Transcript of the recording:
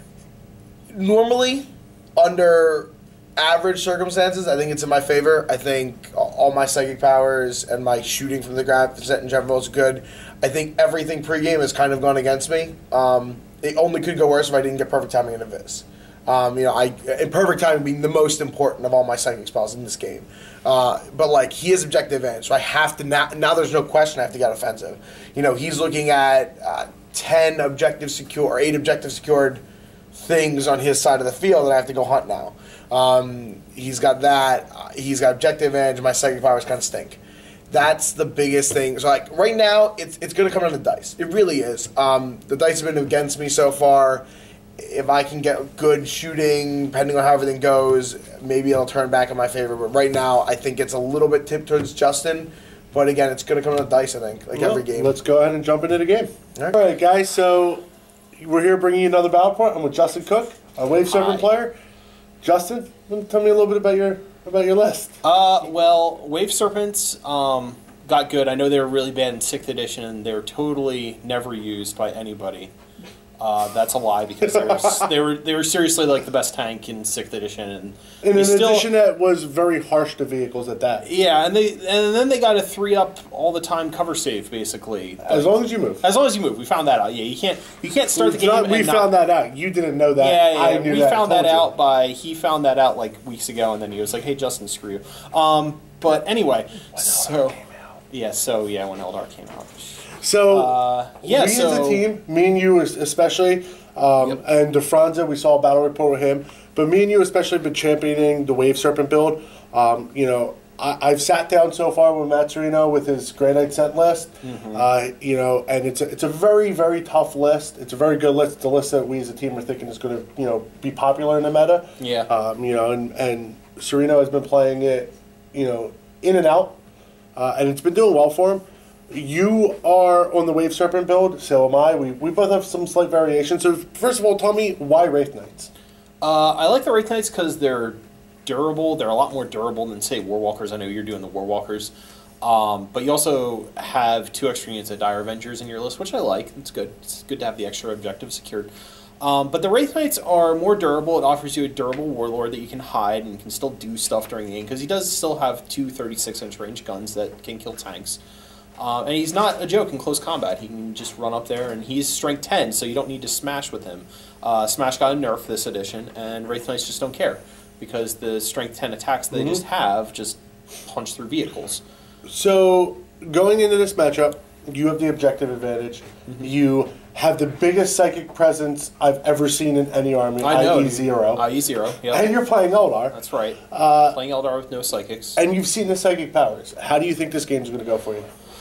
Normally, under average circumstances, I think it's in my favor. I think all my psychic powers and my shooting from the ground set in general is good. I think everything pregame has kind of gone against me. Um, it only could go worse if I didn't get perfect timing in Abyss. Um, you know, I perfect timing being the most important of all my psychic spells in this game. Uh, but like he has objective advantage, so I have to now. Now there's no question I have to get offensive. You know, he's looking at uh, ten objective secure or eight objective secured things on his side of the field, and I have to go hunt now. Um, he's got that. Uh, he's got objective edge. My psychic powers kind of stink. That's the biggest thing. So like right now, it's it's going to come down to dice. It really is. Um, the dice have been against me so far. If I can get good shooting, depending on how everything goes, maybe it'll turn back in my favor. But right now, I think it's a little bit tipped towards Justin. But again, it's going to come down to dice. I think, like well, every game. Let's go ahead and jump into the game. All right, All right guys. So we're here bringing you another battle point. I'm with Justin Cook, a Wave Serpent player. Justin, tell me a little bit about your about your list. Uh, well, Wave Serpents um, got good. I know they were really bad in sixth edition, and they were totally never used by anybody. Uh, that's a lie because they were, they were they were seriously like the best tank in sixth edition, and And in still- addition, that was very harsh to vehicles at that. yeah, and they and then they got a three up all the time cover save basically. As long as you move. As long as you move, we found that out. Yeah, you can't you can't start the game. not- we and not- found that out. You didn't know that. Yeah, yeah. I knew we that. found that you. out by he found that out like weeks ago, and then he was like, "Hey, Justin, screw you." Um, but anyway, so yeah, so yeah, when Eldar came out, So, uh, yeah, we so as a team, me and you especially, um, Yep. and DeFranza, we saw a battle report with him, but me and you especially have been championing the Wave Serpent build. Um, you know, I, I've sat down so far with Mazzarino with his Granite Scent list, Mm-hmm. uh, you know, and it's a, it's a very, very tough list. It's a very good list. It's a list that we as a team are thinking is going to, you know, be popular in the meta. Yeah. Um, you know, and, and Cerino has been playing it, you know, in and out, uh, and it's been doing well for him. You are on the Wave Serpent build, so am I. We, we both have some slight variations. So, first of all, tell me why Wraith Knights? Uh, I like the Wraith Knights because they're durable. They're a lot more durable than say Warwalkers. I know you're doing the Warwalkers, um, but you also have two extra units of Dire Avengers in your list, which I like. It's good. It's good to have the extra objective secured. Um, but the Wraith Knights are more durable. It offers you a durable Warlord that you can hide and can still do stuff during the game because he does still have two 36 inch range guns that can kill tanks. Uh, and he's not a joke in close combat. He can just run up there, and he's strength 10, so you don't need to smash with him. Uh, smash got a nerf this edition, and Wraith Knights just don't care because the strength 10 attacks they just have just punch through vehicles. So, going into this matchup, you have the objective advantage. Mm-hmm. You have the biggest psychic presence I've ever seen in any army, I know. i.e. zero. IE zero, yeah. and you're playing Eldar, That's right. Uh, Playing Eldar with no psychics. and you've seen the psychic powers. How do you think this game's going to go for you?